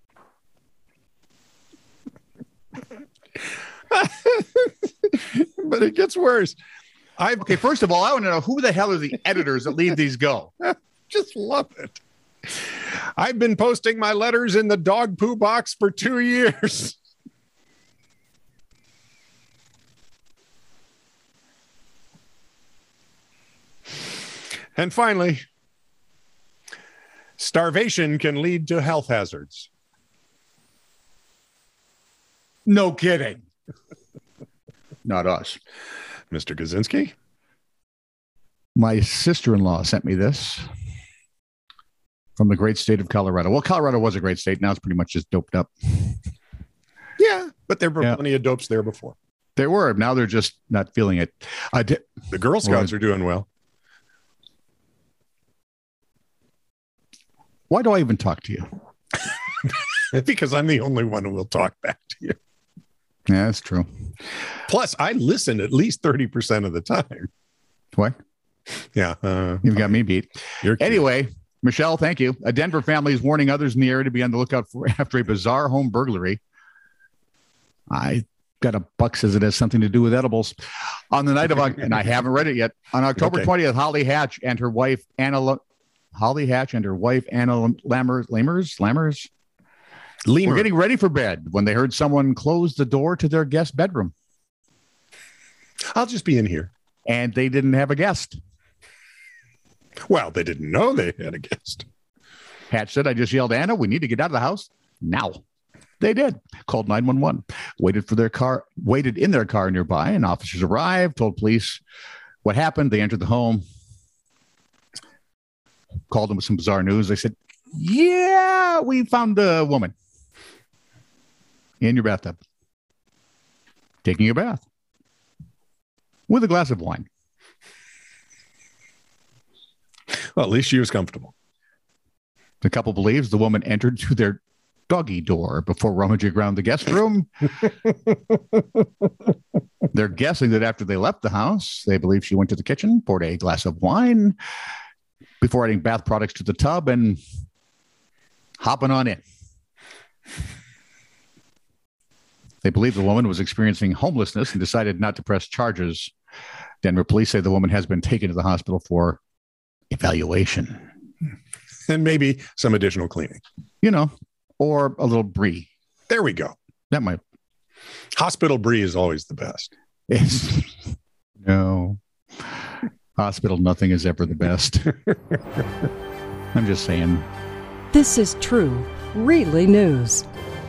but it gets worse. I've Okay, first of all, I want to know who the hell are the editors that leave these go? just love it. I've been posting my letters in the dog poo box for two years. And finally, starvation can lead to health hazards. No kidding. Not us. Mr. Kaczynski? My sister in law sent me this from the great state of Colorado. Well, Colorado was a great state. Now it's pretty much just doped up. Yeah, but there were Yeah. plenty of dopes there before. They were. Now they're just not feeling it. I did, The Girl Scouts are doing well. why do I even talk to you? Because I'm the only one who will talk back to you. Yeah, that's true. Plus, I listen at least 30% of the time. What? Yeah. Uh, You've got me beat. you're cute. Anyway, Michelle, thank you. A Denver family is warning others in the area to be on the lookout for after a bizarre home burglary. I got a buck says it has something to do with edibles. On the night of, Oc- and I haven't read it yet. On October Okay. 20th, Holly Hatch and her wife Anna, Lo- Holly Hatch and her wife Anna Lam- Lammers, Lammers, Lammers, Lemur. were getting ready for bed when they heard someone close the door to their guest bedroom, I'll just be in here. and they didn't have a guest. Well, they didn't know they had a guest. Hatch said, I just yelled, Anna, we need to get out of the house now. They did. Called 911, waited for their car, waited in their car nearby, and officers arrived, told police what happened. They entered the home, called them with some bizarre news. They said, Yeah, we found a woman in your bathtub, taking a bath with a glass of wine. Well, at least she was comfortable. The couple believes the woman entered through their doggy door before rummaging around the guest room. They're guessing that after they left the house, they believe she went to the kitchen, poured a glass of wine before adding bath products to the tub and hopping on in. They believe the woman was experiencing homelessness and decided not to press charges. Denver police say the woman has been taken to the hospital for evaluation And maybe some additional cleaning. you know, or a little brie. There we go. That might Hospital Brie is always the best. is no hospital. Nothing is ever the best. I'm just saying. This is true, really news.